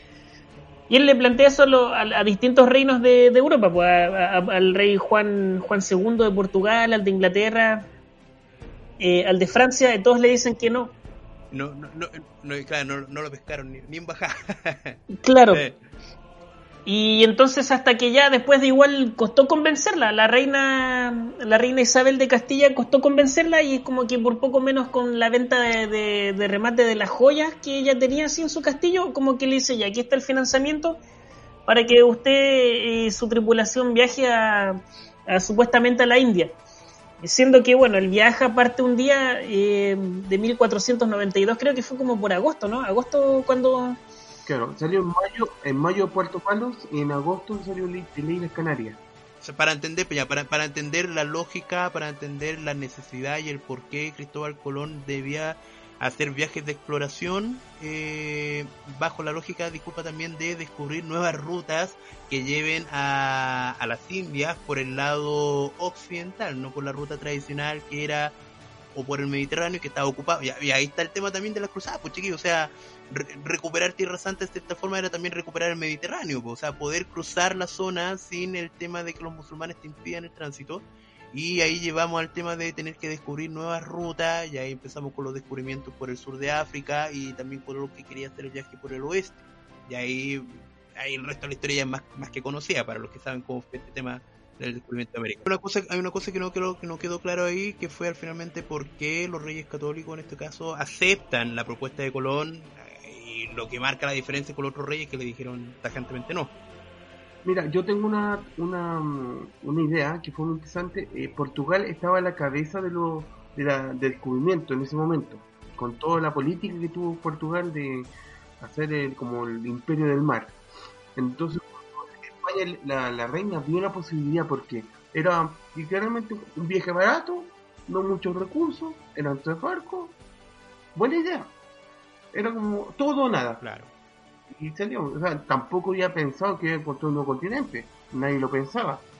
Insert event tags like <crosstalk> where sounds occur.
Y él le plantea eso a, distintos reinos de, Europa, pues, al rey Juan, Juan II de Portugal, al de Inglaterra, eh, al de Francia, todos le dicen que no. No, no, no, claro, no, lo pescaron ni, ni en bajada. claro. <laughs> Y entonces hasta que ya después de igual costó convencerla, la reina, la reina Isabel de Castilla costó convencerla y es como que por poco menos con la venta de, remate de las joyas que ella tenía así en su castillo, como que le dice ya aquí está el financiamiento para que usted y su tripulación viaje a, supuestamente a la India. Siendo que, bueno, el viaje aparte un día eh, de 1492, creo que fue como por agosto, ¿no? Agosto cuando Claro, salió en mayo, en mayo Puerto Palos y en agosto salió en Islas Canarias. para entender, pues para, para entender la lógica, para entender la necesidad y el por qué Cristóbal Colón debía hacer viajes de exploración eh, bajo la lógica, disculpa también, de descubrir nuevas rutas que lleven a, a las Indias por el lado occidental, no por la ruta tradicional que era o por el Mediterráneo que estaba ocupado. Y, ahí está el tema también de las cruzadas, pues chiquillos, o sea, recuperar Tierra Santa de cierta forma era también recuperar el Mediterráneo, pues, o sea, poder cruzar la zona sin el tema de que los musulmanes te impidan el tránsito. Y ahí llevamos al tema de tener que descubrir nuevas rutas, y ahí empezamos con los descubrimientos por el sur de África y también por lo que quería hacer el viaje por el oeste. Y ahí, ahí el resto de la historia ya es más, más que conocida para los que saben cómo fue este tema del descubrimiento de América. Una cosa, hay una cosa que no quedó, que no quedó claro ahí, que fue al finalmente por qué los reyes católicos en este caso aceptan la propuesta de Colón lo que marca la diferencia con los otros reyes que le dijeron tajantemente no. Mira, yo tengo una, una, una idea que fue muy interesante. Eh, Portugal estaba a la cabeza de lo, de del descubrimiento en ese momento, con toda la política que tuvo Portugal de hacer el, como el imperio del mar. Entonces, España la, la reina vio la posibilidad porque era literalmente un viaje barato, no muchos recursos, eran tres barcos. Buena idea. Era como todo o nada. Claro y salió. O sea, tampoco había pensado que iba a encontrar un nuevo continente. Nadie lo pensaba.